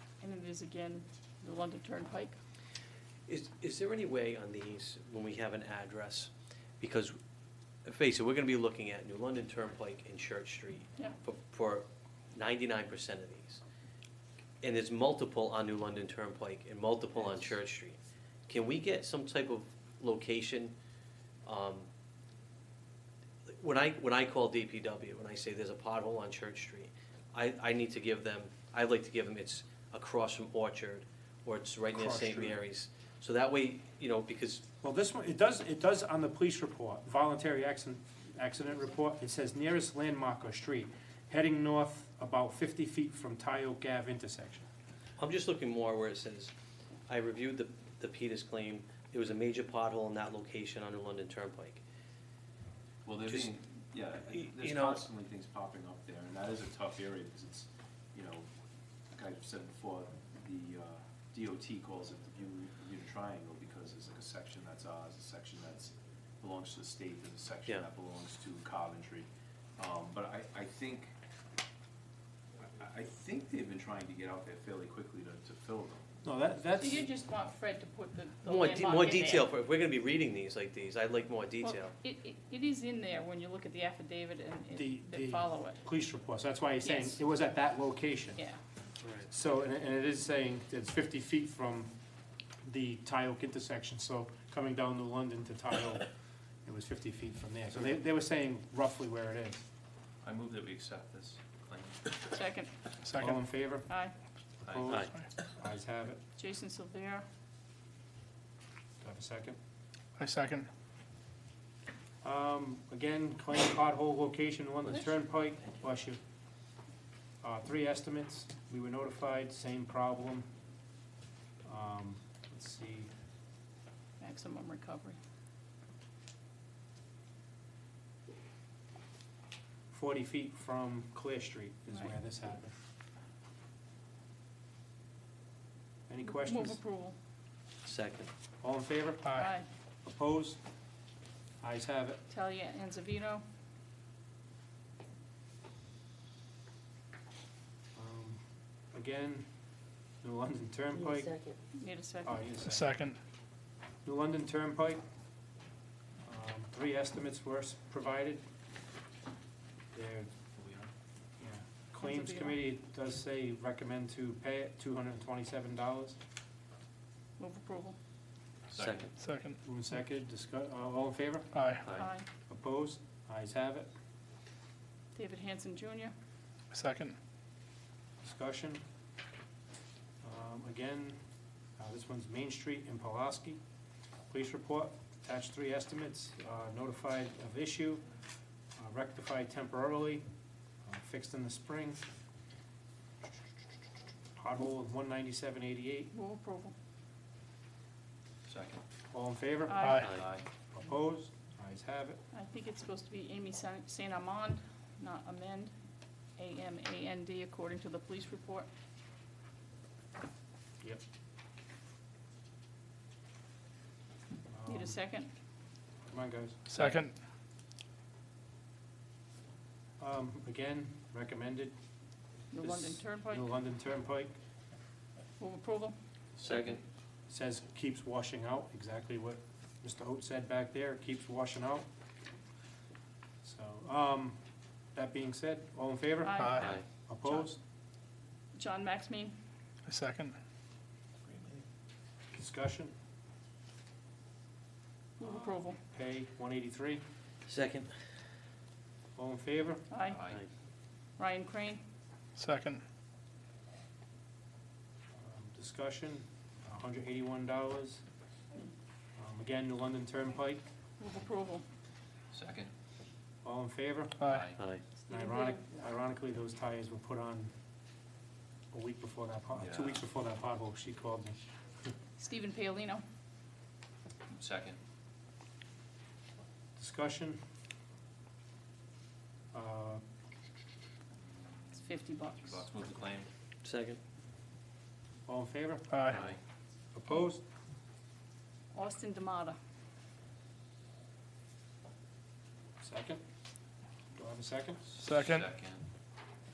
And it is again, the London Turnpike. Is, is there any way on these, when we have an address, because, face it, we're gonna be looking at New London Turnpike and Church Street Yeah. for, for ninety-nine percent of these. And there's multiple on New London Turnpike and multiple on Church Street. Can we get some type of location, um, like, when I, when I call DPW, when I say there's a pothole on Church Street, I, I need to give them, I'd like to give them, it's across from Orchard, or it's right near Across St. Street. Mary's. So that way, you know, because, Well, this one, it does, it does on the police report, voluntary accident, accident report, it says nearest landmark or street, heading north about fifty feet from Tyo Gav intersection. I'm just looking more where it says, I reviewed the, the Peters claim, there was a major pothole in that location on the London Turnpike. Well, they're Just- being, yeah, I- y- there's you know- constantly things popping up there, and that is a tough area, because it's, you know, like I've said before, the uh, DOT calls it the Bermuda Bermuda Triangle, because there's like a section that's ours, a section that's, belongs to the state, there's a Yeah. section that belongs to Coventry. Um, But I, I think, I- I think they've been trying to get out there fairly quickly to, to fill them. No, that, So that's, you just want Fred to put the the More, landmark de- in there? more detail, for- if we're gonna be reading these like these, I'd like more Well, detail. It, it, it is in there when you look at the affidavit and- and The- that the- follow it, police reports, that's why he's saying, Yes. it was at that location. yeah. So, and, it- and it is saying it's fifty feet from the Tyoke intersection, so coming down to London to Tyoke, it was fifty feet from there, so they, they were saying roughly where it is. I move that we accept this claim. Second, All in favor? aye. Opposed? Aye. Ayes have it. Jason Silvera, Do I have a second? I second. Um, again, claim pothole location, London Bless you. Turnpike, bless you. Uh, three estimates, we were notified, same problem. Um, let's see, maximum recovery. forty feet from Clear Street is where Right. this happened. Any Move questions? approval, Second, All in favor? Aye. aye. Opposed? Ayes have it. Talia Anzavino, Um, again, New London Turnpike, need a second. oh, you I said. Second. New London Turnpike, um, three estimates were s- provided. Their, yeah, claims deal. committee does say recommend to pay it two hundred and twenty-seven dollars. Move approval, second. Second. Move and second, discuss, all in favor? Aye. Aye. aye. Opposed? Ayes have it. David Hanson Jr., Second. Discussion. Um, Again, uh, this one's Main Street in Pulaski. Police report, attached three estimates, uh, notified of issue, uh, rectified temporarily, uh, fixed in the spring. Pothole of one ninety-seven eighty-eight, move approval, Second. all in favor? aye. Aye. Opposed? Ayes have it. I think it's supposed to be Amy San- Saint Amand, not amend, A-M-A-N-D, according to the police report. Yep. Need Um, a second? Come on, guys. Second. Um, Again, recommended, The This- London Turnpike, New London Turnpike. move approval, Second. says keeps washing out, exactly what Mr. Hope said back there, keeps washing out. So, um, that being said, all in favor? Aye. Aye. Opposed? John Maxmean, I Second. Discussion? move approval, Pay one eighty-three, Second. all in favor? aye. Ryan Crane, Second. Um, Discussion, hundred eighty-one dollars. Um, again, New London Turnpike, move approval. Second. all in favor? Aye. Aye. And Ironic, ironically, those tires were put on a week before that pot, two Yeah. weeks before that pothole, she called me. Stephen Paolino, Second. Discussion? Uh, it's fifty bucks. move the claim. Second. All in favor? Aye. Opposed? Austin Damata, Second? Do I have a second? Second.